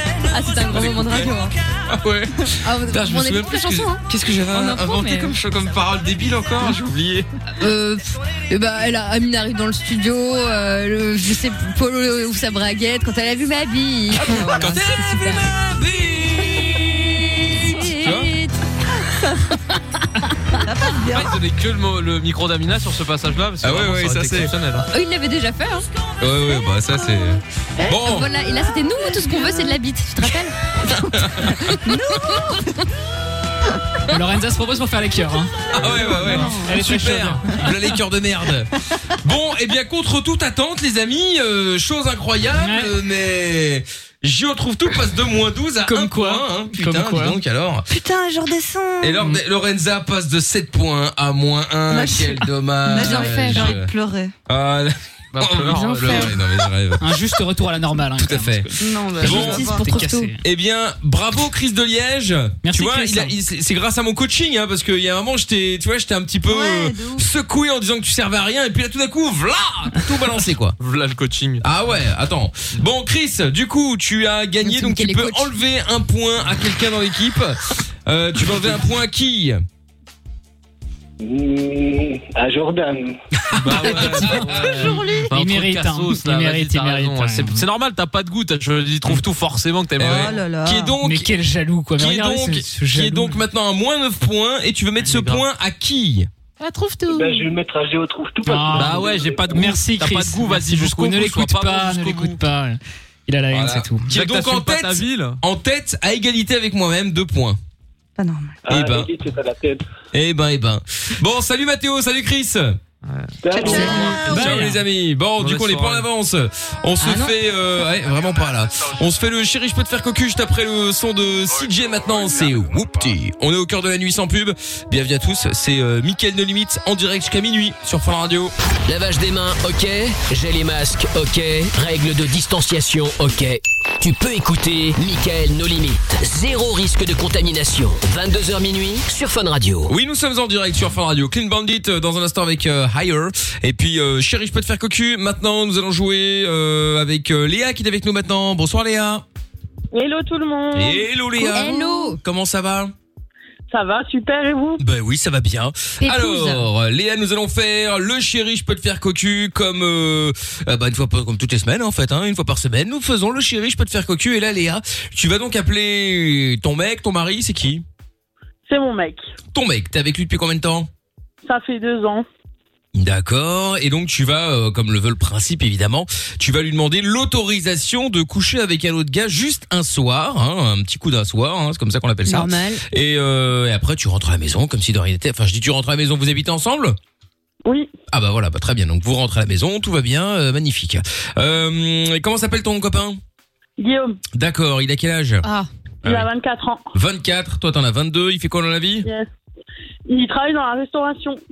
Ah, c'était un grand moment de radio. hein. Ah ouais Ah, vous- Putain, je me on est souviens pour plus la que- chanson, hein. qu'est-ce que j'avais On en prend, inventé mais- comme, comme parole débile encore, j'ai oublié. Euh, pff, eh ben, elle a, Amine arrive dans le studio, euh, le- je sais, Polo ouvre sa braguette quand elle a vu ma bite. Ah, Voilà, Quand elle c'est super. Ah, ils donnaient que le, mo- le micro d'Amina sur ce passage-là. Ah ouais, ouais, ça, c'est- Oh, il l'avait déjà fait, hein. Ah, Ouais, ouais, bah ça c'est. Bon Voilà, et là c'était nous, tout ce qu'on veut c'est de la bite, tu te rappelles Lorenza se propose pour faire les cœurs. Hein. Ah ouais, ouais, ouais. Elle est très Super. Voilà les cœurs de merde. Bon, et bien, contre toute attente, les amis, euh, chose incroyable, euh, mais. J'y retrouve tout, passe de moins 12 à Comme 1 quoi. point, hein. Putain, Comme quoi. dis donc alors. Putain, je redescends. Et Lor- Lorenza passe de 7 points à moins 1. Moi, je- Ah, Quel dommage. Moi, j'en fais, j'ai envie de pleurer. Ah, là- Oh, pleure, j'en non, fais. Lorenza, non, mais je rêve. Un juste retour à la normale. Tout à fait. Non, bah, Bon. justice pour T'es Trouve-Tout. cassé. Eh bien, bravo Chris de Liège. Merci, tu vois, Chris. il a- il- c'est c'est grâce à mon coaching, hein, parce qu'il y a un moment, j'étais, tu vois, j'étais un petit peu euh, secoué en disant que tu servais à rien, et puis là, tout d'un coup, v'là, tout balancé quoi. Voilà le coaching. Ah ouais, attends. Bon, Chris, du coup, tu as gagné, Tu donc me tu les peux coachs. enlever un point à quelqu'un dans l'équipe. Euh, tu vas enlever un point à qui à Jordan. Bah Toujours lui. Il mérite, hein. Il mérite, il mérite, hein. ouais. C'est c'est normal, t'as pas de goût. t'as- Je y trouve tout forcément que t'aimes. Mm. ouais. Oh là là. Qui est donc- Mais quel jaloux quoi. Mais qui est, regardez donc, ce- ce qui est jaloux. donc maintenant à moins 9 points, et tu veux Ah, mettre ce point à qui Ah, trouve tout. Ben, je vais le mettre à Géo Trouve Tout. Bah ouais, j'ai pas de goût. Ah. Merci T'as Chris. pas de goût, vas-y Merci jusqu'au beaucoup. bout, Ne l'écoute sois pas, pas bon ne jusqu'au l'écoute pas. Il a la haine, c'est tout. Qui est donc en tête, en tête à égalité avec moi-même, 2 points. Pas normal. Ah, Eh ben. Eh ben, eh ben. Bon, salut Mathéo, salut Chris. Ciao les amis. Bon, du coup on est pas en avance. On se Ah, fait euh, ouais, vraiment pas là. On se fait le chéri, je peux te faire cocu juste après le son de CJ maintenant. C'est Whoopty. On est au cœur de la nuit sans pub. Bienvenue à tous. C'est euh, Mickaël No Limite en direct jusqu'à minuit sur Fun Radio. Lavage des mains, ok. Gel et masque, ok. Règles de distanciation, ok. Tu peux écouter Michael No Limites. Zéro risque de contamination. 22h minuit sur Fun Radio. Oui, nous sommes en direct sur Fun Radio. Clean Bandit euh, dans un instant avec euh, Higher. Et puis, euh, chérie, je peux te faire cocu. Maintenant, nous allons jouer euh, avec euh, Léa qui est avec nous maintenant. Bonsoir Léa. Hello tout le monde. Hello Léa. Comment ça va Ça va, super, et vous Ben oui, ça va bien. Épouse. Alors, euh, Léa, nous allons faire le chéri, je peux te faire cocu comme euh, euh, bah, une fois par- comme toutes les semaines en fait, hein, une fois par semaine. Nous faisons le chéri, je peux te faire cocu. Et là, Léa, tu vas donc appeler ton mec, ton mari, c'est qui C'est mon mec. Ton mec, t'es avec lui depuis combien de temps Ça fait deux ans. D'accord. Et donc tu vas, euh, comme le veut le principe évidemment, tu vas lui demander l'autorisation de coucher avec un autre gars juste un soir, hein, un petit coup d'un soir, hein, c'est comme ça qu'on appelle ça. Normal. Et, euh, et après tu rentres à la maison comme si de rien n'était. Enfin, je dis tu rentres à la maison, vous habitez ensemble Oui. Ah bah voilà, bah, très bien. Donc vous rentrez à la maison, tout va bien, euh, magnifique. Euh, et comment s'appelle ton copain Guillaume. D'accord. Il a quel âge Ah. Il Ah a oui. 24 ans. 24. Toi t'en as 22. Il fait quoi dans la vie Yes. Il travaille dans la restauration.